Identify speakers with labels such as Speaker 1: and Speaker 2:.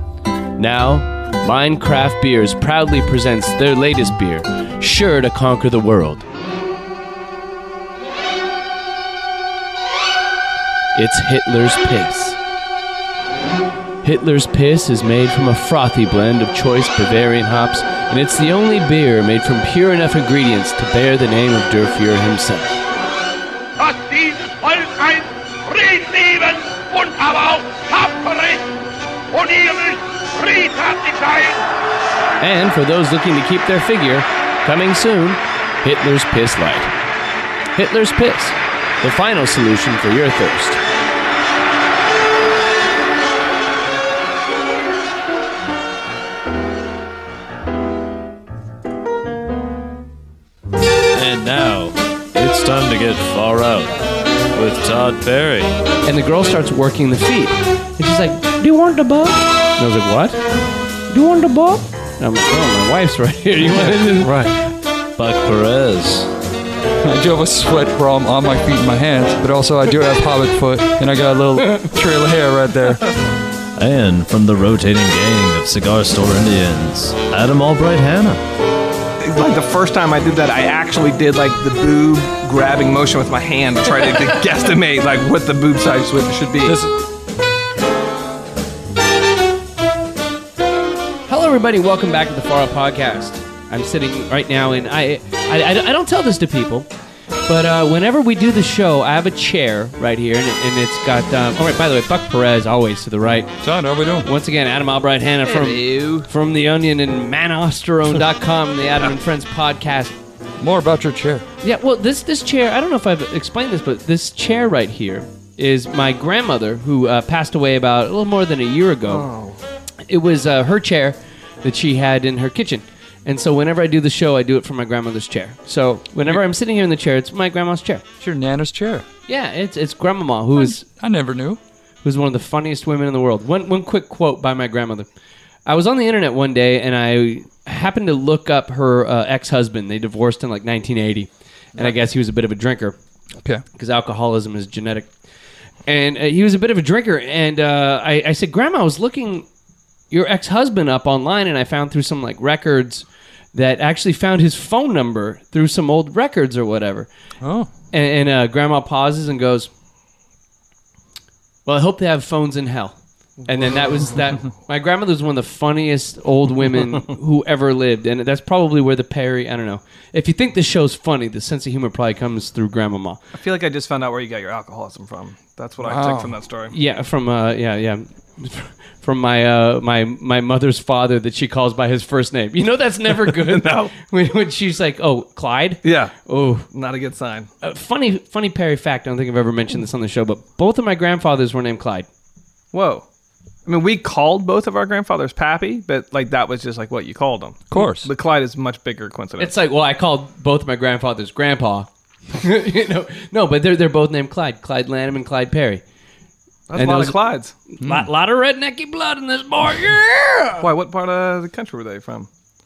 Speaker 1: Now, Mein Craft Beers proudly presents their latest beer, sure to conquer the world. It's Hitler's Piss. Hitler's Piss is made from a frothy blend of choice Bavarian hops, and it's the only beer made from pure enough ingredients to bear the name of Der Fuhrer himself.
Speaker 2: dass dieses Volk ein friedliebend und aber auch tapferes und ihres friedfertig sein.
Speaker 1: And for those looking to keep their figure, coming soon, Hitler's Piss Light. Hitler's Piss, the final solution for your thirst.
Speaker 3: And now, it's time to get far out with Todd Perry.
Speaker 1: And the girl starts working the feet. And she's like, Do you want the bob? And I was like, What? Do you want the bob? And I'm like, Oh, my wife's right here. You want to
Speaker 4: Right.
Speaker 3: Buck Perez.
Speaker 4: I do have a sweat problem on my feet and my hands, but also I do have hobbit foot, and I got a little trail of hair right there.
Speaker 3: And from the rotating gang of Cigar Store Indians, Adam Albright Hanna.
Speaker 5: Like the first time I did that, I actually did like the boob grabbing motion with my hand to try to, to guesstimate like what the boob size should- should be.
Speaker 1: Hello, everybody. Welcome back to the Far Out Podcast. I'm sitting right now, and I, I, I, I don't tell this to people, but uh, whenever we do the show, I have a chair right here, and, it, and it's got. Um, all right, by the way, Buck Perez always to the right.
Speaker 4: John, how we doing?
Speaker 1: Once again, Adam Albright Hanna from from The Onion and Manosterone.com, the Adam and Friends podcast.
Speaker 4: More about your chair.
Speaker 1: Yeah, well, this this chair. I don't know if I've explained this, but this chair right here is my grandmother who uh, passed away about a little more than a year ago. It was uh, her chair that she had in her kitchen. And so whenever I do the show, I do it from my grandmother's chair. So whenever I'm sitting here in the chair, it's my grandma's chair.
Speaker 4: It's your nana's chair.
Speaker 1: Yeah, it's it's grandmama who is
Speaker 4: I never knew.
Speaker 1: who's one of the funniest women in the world. One, one quick quote by my grandmother. I was on the internet one day and I happened to look up her uh, ex husband. They divorced in like 1980, and I guess he was a bit of a drinker
Speaker 4: Okay.
Speaker 1: because alcoholism is genetic. And uh, he was a bit of a drinker. And uh, I, I said, Grandma, I was looking your ex husband up online, and I found through some like records that actually found his phone number through some old records or whatever.
Speaker 4: Oh.
Speaker 1: And, and uh, Grandma pauses and goes, "Well, I hope they have phones in hell." And then that was that. My grandmother was one of the funniest old women who ever lived, and that's probably where the Perry. I don't know. If you think this show's funny, the sense of humor probably comes through Grandmama.
Speaker 5: I feel like I just found out where you got your alcoholism from. That's what I
Speaker 4: Wow.
Speaker 5: took from that story.
Speaker 1: Yeah, from uh, yeah, yeah, from my uh, my my mother's father that she calls by his first name. You know that's never good.
Speaker 5: No.
Speaker 1: when, when she's like, "Oh, Clyde."
Speaker 5: Yeah,
Speaker 1: Oh,
Speaker 5: not a good sign.
Speaker 1: uh, funny, funny Perry fact. I don't think I've ever mentioned this on the show, but both of my grandfathers were named Clyde.
Speaker 5: Whoa. I mean, we called both of our grandfathers Pappy, but like that was just like what you called them. Of
Speaker 4: course.
Speaker 5: The Clyde is much bigger coincidence.
Speaker 1: It's like, well, I called both my grandfathers grandpa. you know, no, but they're they're both named Clyde, Clyde Lanham and Clyde Perry.
Speaker 5: That's a
Speaker 1: and
Speaker 5: lot
Speaker 1: those-
Speaker 5: of Clydes.
Speaker 1: Lot, lot of rednecky blood in this bar. Yeah.
Speaker 5: Why? What part of the country were they from?